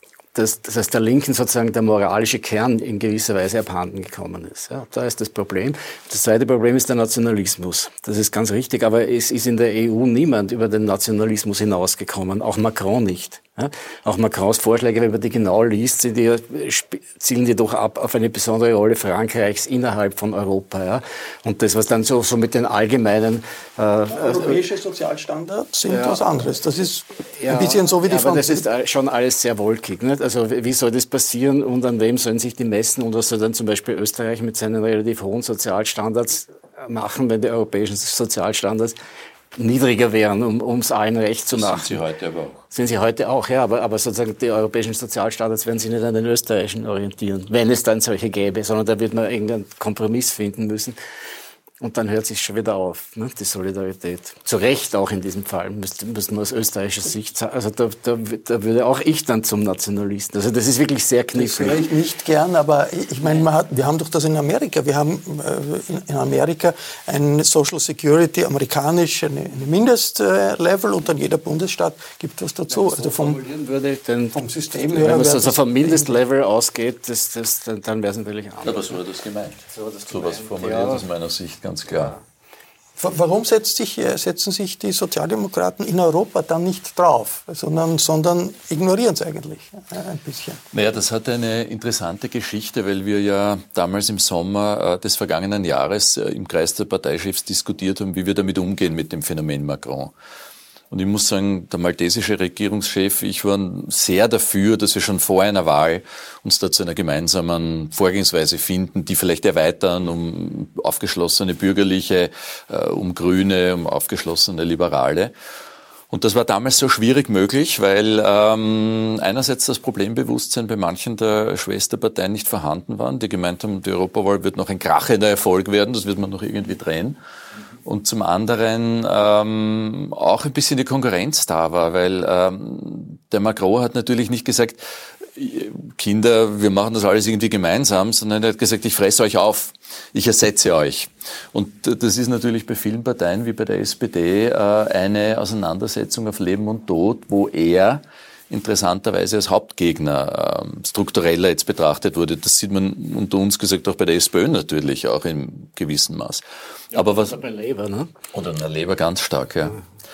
dass, dass der Linken sozusagen der moralische Kern in gewisser Weise abhanden gekommen ist. Ja, da ist das Problem. Das zweite Problem ist der Nationalismus. Das ist ganz richtig, aber es ist in der EU niemand über den Nationalismus hinausgekommen, auch Macron nicht. Ja? Auch Macrons Vorschläge, wenn man die genau liest, sind die, zielen die doch ab auf eine besondere Rolle Frankreichs innerhalb von Europa. Ja? Und das, was dann so, so mit den allgemeinen... Äh, Europäische Sozialstandards sind ja, was anderes. Das ist ein bisschen so wie die ja, aber das ist schon alles sehr wolkig. Nicht? Also wie soll das passieren und an wem sollen sich die messen und was soll dann zum Beispiel Österreich mit seinen relativ hohen Sozialstandards machen, wenn die europäischen Sozialstandards niedriger wären, um es allen recht zu machen. Sind sie heute aber auch. Sind sie heute auch, ja, aber, aber sozusagen die europäischen Sozialstandards werden sich nicht an den österreichischen orientieren, wenn es dann solche gäbe, sondern da wird man irgendeinen Kompromiss finden müssen. Und dann hört sich schon wieder auf, ne, die Solidarität. Zu Recht auch in diesem Fall, müsste, müsste man aus österreichischer Sicht sagen. Also da, da, da würde auch ich dann zum Nationalisten. Also das ist wirklich sehr knifflig. Das höre ich nicht gern, aber ich meine, man hat, wir haben doch das in Amerika. Wir haben äh, in Amerika ein Social Security, amerikanisch, eine, eine Mindestlevel und dann jeder Bundesstaat gibt was dazu. Wenn also vom, würde, dann, vom System her. Wenn man also vom Mindestlevel ausgeht, das, das, dann, dann wäre es natürlich anders. Aber so war das gemeint. So, war das so was formuliert ja. aus meiner Sicht ganz klar. Warum sich, äh, setzen sich die Sozialdemokraten in Europa dann nicht drauf, sondern, sondern ignorieren es eigentlich äh, ein bisschen? Naja, das hat eine interessante Geschichte, weil wir ja damals im Sommer äh, des vergangenen Jahres im Kreis der Parteichefs diskutiert haben, wie wir damit umgehen mit dem Phänomen Macron. Und ich muss sagen, der maltesische Regierungschef, ich war sehr dafür, dass wir schon vor einer Wahl uns da zu einer gemeinsamen Vorgehensweise finden, die vielleicht erweitern um aufgeschlossene Bürgerliche, äh, um Grüne, um aufgeschlossene Liberale. Und das war damals so schwierig möglich, weil ähm, einerseits das Problembewusstsein bei manchen der Schwesterparteien nicht vorhanden war, die gemeint haben, die Europawahl wird noch ein krachender Erfolg werden, das wird man noch irgendwie drehen und zum anderen ähm, auch ein bisschen die Konkurrenz da war, weil ähm, der Macron hat natürlich nicht gesagt, Kinder, wir machen das alles irgendwie gemeinsam, sondern er hat gesagt, ich fresse euch auf, ich ersetze euch. Und das ist natürlich bei vielen Parteien wie bei der SPD äh, eine Auseinandersetzung auf Leben und Tod, wo er interessanterweise als Hauptgegner äh, struktureller jetzt betrachtet wurde. Das sieht man unter uns gesagt auch bei der SPÖ natürlich, auch im gewissen Maß. Ja, Aber was, bei Labour, ne? Oder in der Leber ganz stark, ja.